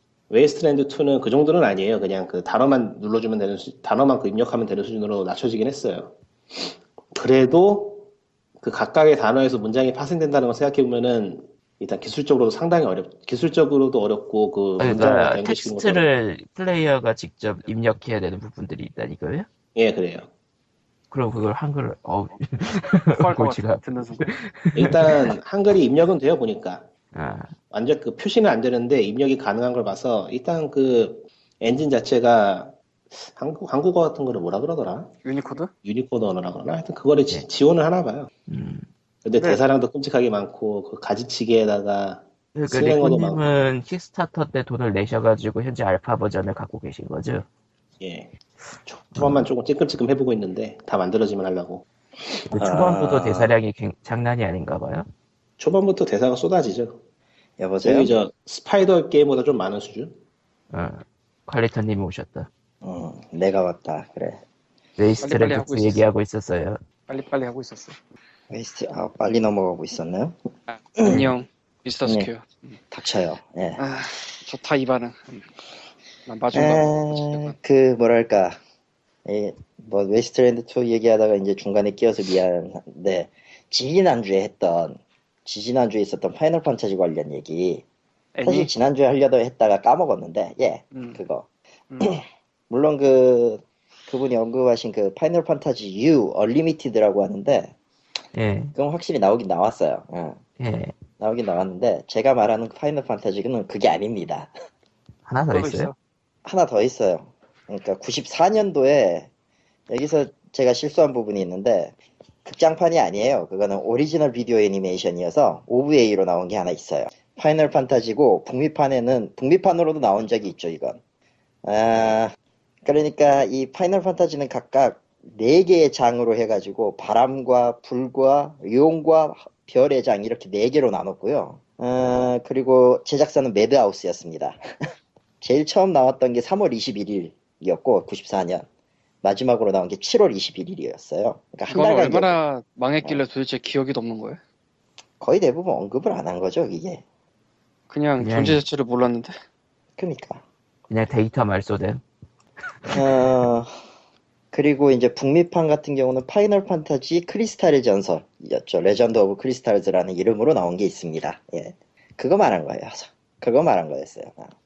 웨이스트랜드 2는 그 정도는 아니에요. 그냥 그 단어만 눌러주면 되는 수, 단어만 그 입력하면 되는 수준으로 낮춰지긴 했어요. 그래도 그 각각의 단어에서 문장이 파생된다는 걸 생각해 보면은 일단 기술적으로도 상당히 어렵, 기술적으로도 어렵고 그 아니, 문장을 그러니까 연결시키는 것도 텍스트를 플레이어가 직접 입력해야 되는 부분들이 있다니까요. 예, 그래요. 그럼 그걸 한글 어, 토할 것 골치가 같아. 듣는 순간. 일단 한글이 입력은 돼요 보니까 아, 완전 그 표시는 안 되는데 입력이 가능한 걸 봐서 일단 그 엔진 자체가 한국 한국어 같은 거를 뭐라 그러더라 유니코드? 유니코드 언어라 그러나 하여튼 네. 그거를 지- 지원을 하나 봐요. 음. 근데 네. 대사량도 끔찍하게 많고 그 가지치기에다가 그러니까 슬랭어도 리코님은 킥스타터 때 돈을 내셔가지고 현재 알파 버전을 갖고 계신 거죠. 예 초- 초반만 조금 찔끔찔끔 해보고 있는데 다 만들어지면 하려고 근데 아. 초반부터 대사량이 굉- 장난이 아닌가 봐요. 초반부터 대사가 쏟아지죠. 여보세요? 음. 저기 저 스파이더 게임보다 좀 많은 수준. 어, 퀄리터님이 오셨다. 응, 음, 내가 왔다. 그래. 빨리빨리 웨이스트를 하고 그 얘기하고 있었어요. 빨리빨리 하고 있었어. 웨이스트, 아, 빨리 넘어가고 있었나요? 안녕, 미스터 네. 스퀘어. 닥쳐요. 예. 아, 좋다 이 반응. 음. 난 마중가. 네, 에, 그, 뭐랄까. 예, 뭐, 웨스트랜드 2 얘기하다가 이제 중간에 끼어서 미안한데, 지지난주에 했던, 지지난주에 있었던 파이널 판타지 관련 얘기. 사실 애니. 지난주에 하려다 했다가 까먹었는데, 예, 음, 그거. 음. 물론 그, 그분이 언급하신 그 파이널 판타지 U 얼리미티드라고 하는데, 예, 그건 확실히 나오긴 나왔어요. 예. 예. 나오긴 나왔는데 제가 말하는 그 파이널 판타지는 그게 아닙니다. 하나 더 그거 있어요? 하나 더 있어요. 그러니까 94년도에 여기서 제가 실수한 부분이 있는데 극장판이 아니에요. 그거는 오리지널 비디오 애니메이션이어서 OVA로 나온 게 하나 있어요. 파이널 판타지고 북미판에는 북미판으로도 나온 적이 있죠, 이건. 아, 그러니까 이 파이널 판타지는 각각 네 개의 장으로 해가지고 바람과 불과 용과 별의 장 이렇게 네 개로 나눴고요. 아, 그리고 제작사는 매드하우스였습니다. 제일 처음 나왔던 게 3월 21일이었고 94년 마지막으로 나온 게 7월 21일이었어요. 그러니까 한 그걸 달간 얼마나 어. 망했길래 도대체 기억이 없는 거예요? 거의 대부분 언급을 안 한 거죠, 이게. 그냥 그냥- 존재 자체를 몰랐는데. 그러니까. 그냥 데이터 말소된. 어, 그리고 이제 북미판 같은 경우는 파이널 판타지 크리스탈의 전설이었죠. 레전드 오브 크리스탈즈라는 이름으로 나온 게 있습니다. 예. 그거 말한 거예요. 그래서. 그거 말한 거였어요. 아.